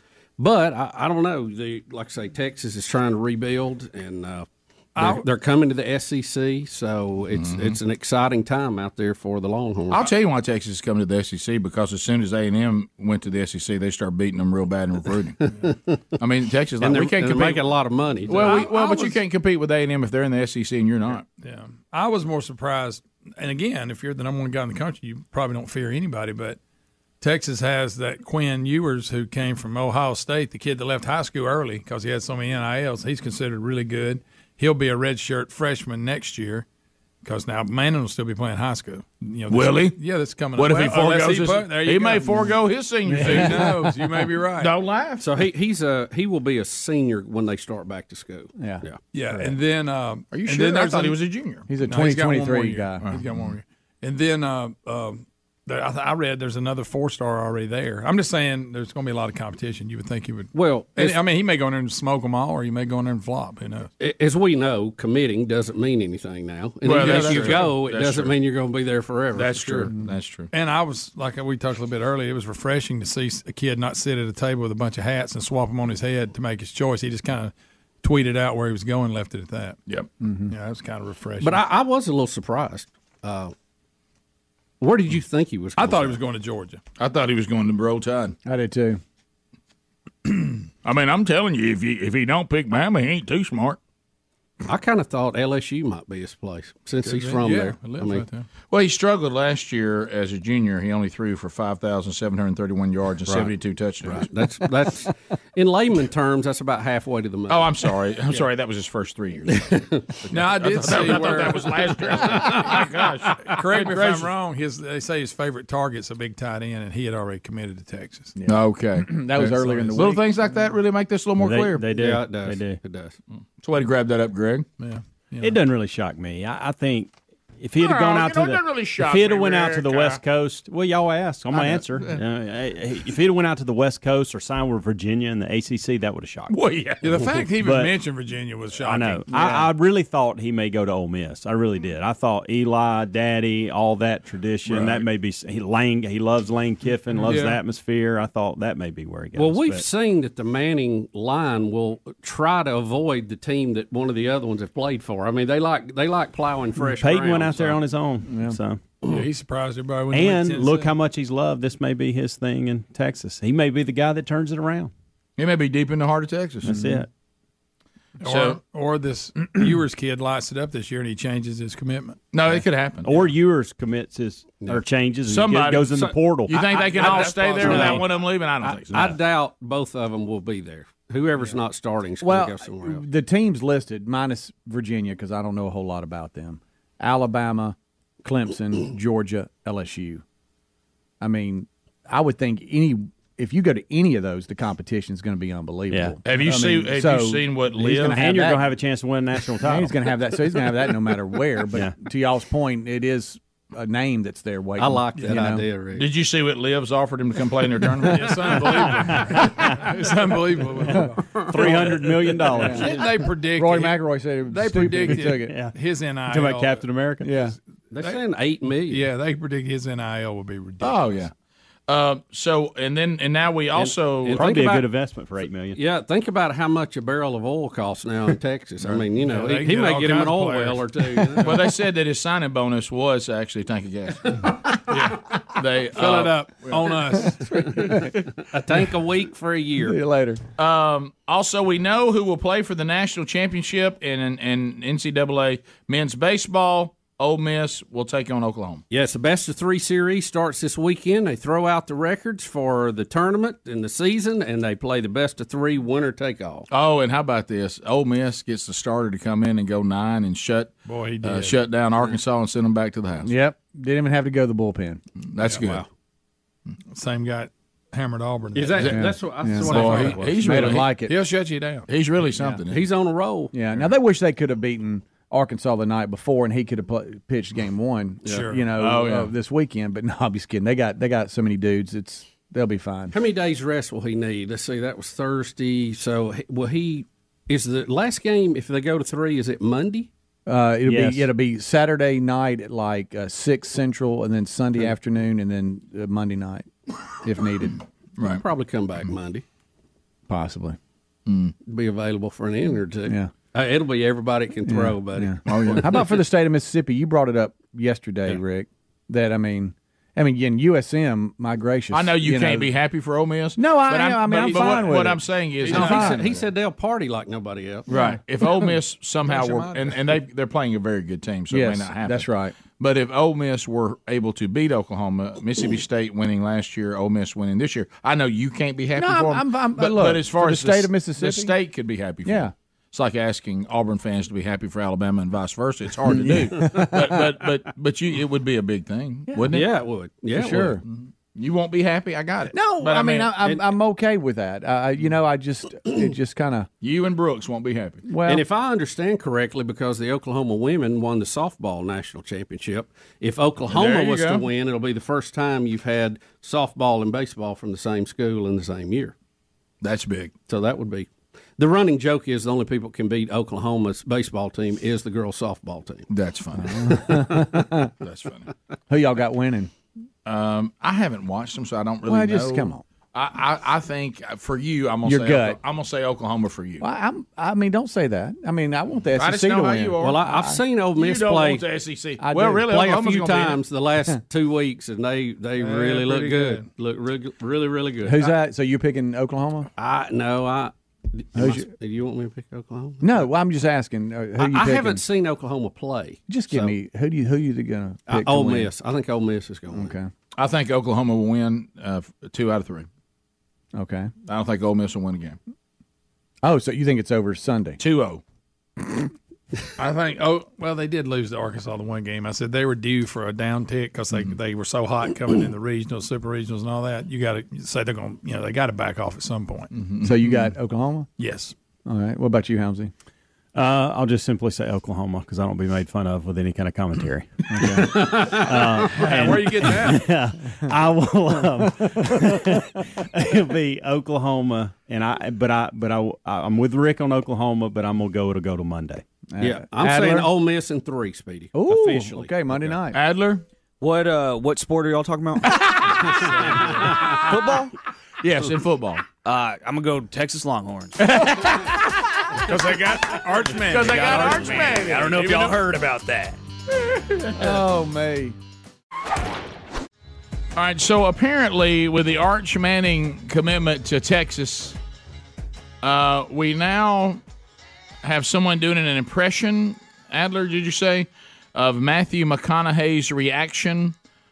but I, I don't know. The, like I say, Texas is trying to rebuild, and uh, they're, they're coming to the SEC. So it's mm-hmm. it's an exciting time out there for the Longhorns. I'll tell you why Texas is coming to the SEC because as soon as A and M went to the SEC, they start beating them real bad in recruiting. I mean, Texas, like, And we can't they're compete. making a lot of money. Well, we, well, I but you can't compete with A and M if they're in the SEC and you're not. Yeah, I was more surprised. And again, if you're the number one guy in the country, you probably don't fear anybody. But Texas has that Quinn Ewers who came from Ohio State, the kid that left high school early because he had so many NILs. He's considered really good. He'll be a redshirt freshman next year because now Manning will still be playing high school. You know, Will he? Yeah, that's coming. What up. if he Well, unless foregoes his- put- there he may forego his senior Who season. knows? You may be right. Don't laugh. So he he's a he will be a senior when they start back to school. Yeah, yeah, Yeah, and then um, Are you sure? Then I there's thought he was a junior. He's a No, he's got 2023 year. guy. He's got one more year. And then uh, um, there, I, th- I read there's another four star already there. I'm just saying there's going to be a lot of competition. You would think he would. Well, and, as- I mean, he may go in there and smoke them all, or he may go in there and flop. Who knows? As we know, committing doesn't mean anything now. And Well, even if you true. go, it That's doesn't true. mean you're going to be there forever. That's for sure. true. That's true. And I was like we talked a little bit earlier. It was refreshing to see a kid not sit at a table with a bunch of hats and swap them on his head to make his choice. He just kind of tweeted out where he was going, left it at that. Yep. Yeah, that was kind of refreshing. But I, I was a little surprised. Uh, where did you think he was? I thought he was going to Georgia. I thought he was going to Roll Tide. I did too. I mean, I'm telling you, if you if he don't pick Bama, he ain't too smart. I kind of thought LSU might be his place since he's from Yeah, there. he lives right there. Well, he struggled last year as a junior. He only threw for 5,731 yards and Right. 72 touchdowns. Right. That's that's in layman terms, that's about halfway to the money. Oh, I'm sorry. I'm sorry. That was his first three years. No, I did thought see that, I thought where that was last year. Oh my gosh. Correct me if. I'm wrong. His they say his favorite target's a big tight end, and he had already committed to Texas. Okay. That was earlier in the week. Little things like that really make this a little more They- clear. they do. Yeah, it does. They do. It does. It's a way to grab that up, Greg. Yeah. It doesn't really shock me. I, I think if he had Well, gone out to it the really if he had me, went out to the Rick. West Coast, well, y'all asked. I'm gonna know. answer. Uh, if he'd have went out to the West Coast or signed with Virginia in the ACC, that would have shocked. me. Well, yeah. the fact he even But- mentioned Virginia was shocking. I know. I, I really thought he may go to Ole Miss. I really did. I thought Eli, Daddy, all that tradition. Right. That may be he Lane. He loves Lane Kiffin. Loves Yeah. the atmosphere. I thought that may be where he goes. Well, we've but- seen that the Manning line will try to avoid the team that one of the other ones have played for. I mean, they like they like plowing fresh. Peyton ground, went out there on his own. Yeah. So Yeah, he surprised everybody. When and to look how much he's loved. This may be his thing in Texas. He may be the guy that turns it around. He may be deep in the heart of Texas. That's mm-hmm. it. Or, So- or this Ewers kid lights it up this year and he changes his commitment. No, it could happen. Or Ewers commits his or changes. and Somebody goes in the portal. You think they can all stay there without No. one of them leaving? I don't I, think so. I doubt both of them will be there. Whoever's not starting is Well, go somewhere uh, else. the teams listed minus Virginia because I don't know a whole lot about them. Alabama, Clemson, Georgia, LSU. I mean, I would think any if you go to any of those, the competition is going to be unbelievable. Yeah. Have you I seen- mean, have so you seen what he's Liv- gonna and have you're going to have a chance to win a national title. he's going to have that. So he's going to have that no matter where. But Yeah. to y'all's point, it is a name that's there waiting. I like that you know? idea, Rick. Did you see what Liv's offered him to come play in their tournament? It's unbelievable. it's unbelievable. Three hundred million dollars. Didn't they predict? Rory McIlroy said it was they stupid if he predicted took it. Yeah. his NIL. Talking about Captain America. Yeah. They're saying eight million. Yeah, they predict his NIL will be ridiculous. Oh yeah. Uh, so and then and now we also and Probably Think be a good investment for eight million. Yeah, think about how much a barrel of oil costs now in Texas. I mean, you know, Yeah, he, can he get may get him an oil players. well or two. you know. well, they said that his signing bonus was actually a tank of gas. They Fill uh, it up on us. a tank a week for a year. See you later. Um, also, we know who will play for the national championship in, in, in NCAA men's baseball. Ole Miss will take on Oklahoma. Yes, the best of three series starts this weekend. They throw out the records for the tournament and the season, and they play the best of three winner take all. Oh, and how about this? Ole Miss gets the starter to come in and go nine and shut Boy, he uh, shut down Arkansas and send them back to the house. Yep. Didn't even have to go to the bullpen. That's good. Wow. Same guy hammered Auburn. Is that Yeah. that's what, that's Yeah. what Boy, I he- thought it was. he's Made really him like it. He'll shut you down. He's really something. He's on a roll. Yeah. Now they wish they could have beaten Arkansas the night before, and he could have pl- pitched game one. Sure. You know, Oh, yeah. uh, this weekend. But no, I'm just kidding. They got they got so many dudes. It's they'll be fine. How many days rest will he need? Let's see, that was Thursday. So will he? Is the last game if they go to three? Is it Monday? Uh, it'll Yes. be it'll be Saturday night at like uh, six central, and then Sunday afternoon, and then uh, Monday night, if needed, He'll probably come back Monday. possibly. Be available for an inning or two. Yeah. Uh, it'll be everybody can throw, buddy. Yeah. Oh yeah. How about for the state of Mississippi? You brought it up yesterday, Rick. That I mean, I mean, in USM, my gracious, I know you, can't know, be happy for Ole Miss. No, I but know. I mean, but, I'm but fine what, with what it. I'm saying is, No, he, said, he said they'll party like nobody else. right? If Ole Miss somehow were, and, and they they're playing a very good team, so Yes, it may not happen. that's right. But if Ole Miss were able to beat Oklahoma, Mississippi State winning last year, Ole Miss winning this year, I know you can't be happy No, for I'm- them. I'm- I'm- but, look, but as far for the as state s- of Mississippi- the state could be happy for Yeah. them. It's like asking Auburn fans to be happy for Alabama and vice versa. It's hard to do, but but but but you it would be a big thing, wouldn't it? Yeah, it would. Yeah, For sure. would. You won't be happy. I got it. No, but I, mean, I, I'm, I'm okay with that. Uh, you know, I just it just kind of you and Brooks won't be happy. well. and if I understand correctly, because the Oklahoma women won the softball national championship, if Oklahoma was go. to win, it'll be the first time you've had softball and baseball from the same school in the same year. That's big. So that would be. The running joke is the only people can beat Oklahoma's baseball team is the girls' softball team. That's funny. That's funny. who y'all got winning? Um, I haven't watched them, so I don't really Well, know. just come on. I, I, I think for you, I'm gonna Your say gut. Okla- I'm gonna say Oklahoma for you. Well, I'm, I mean, don't say that. I mean, I want the SEC I just know to how win. you are. Well, I, I've seen Ole Miss you don't play want the SEC. I well, do. really, play a few gonna beat it. times the last two weeks, and they they really look pretty good. Look really, really, really good. Who's that? So you're picking Oklahoma? I no, I Am I- do you want me to pick Oklahoma? No, well, I'm just asking. Uh, who I, you I picking? haven't seen Oklahoma play. Just give so- me who do you who you gonna Uh, pick? to Ole win? Miss. I think Ole Miss is going. Okay. I think Oklahoma will win uh, two out of three. Okay. I don't think Ole Miss will win a game. Oh, so you think it's over Sunday? 2-0. I think. Oh, well, they did lose to Arkansas the one game. I said they were due for a down tick because they, they were so hot coming in the regionals, super regionals, and all that. You got to say they're going. to You know, they got to back off at some point. So you got Oklahoma? Yes. All right. What about you, Helmsy? Uh, I'll just simply say Oklahoma because I don't be made fun of with any kind of commentary. uh, and- Where you getting that? I will. Um, it'll be Oklahoma, and I. But I. But I. I'm with Rick on Oklahoma, but I'm gonna go. It'll go to Monday. Yeah, I'm saying Ole Miss in three, Speedy. Ooh, officially. okay, Monday night. Adler. What uh what sport are y'all talking about? Football? Yes, in football. Uh, I'm gonna go Texas Longhorns. Because they got Archman. Because they got Arch Manning. I don't know if y'all heard about that. oh me. All right, so apparently, with the Arch Manning commitment to Texas, uh, we now have someone doing an impression. Adler, did you say of Matthew McConaughey's reaction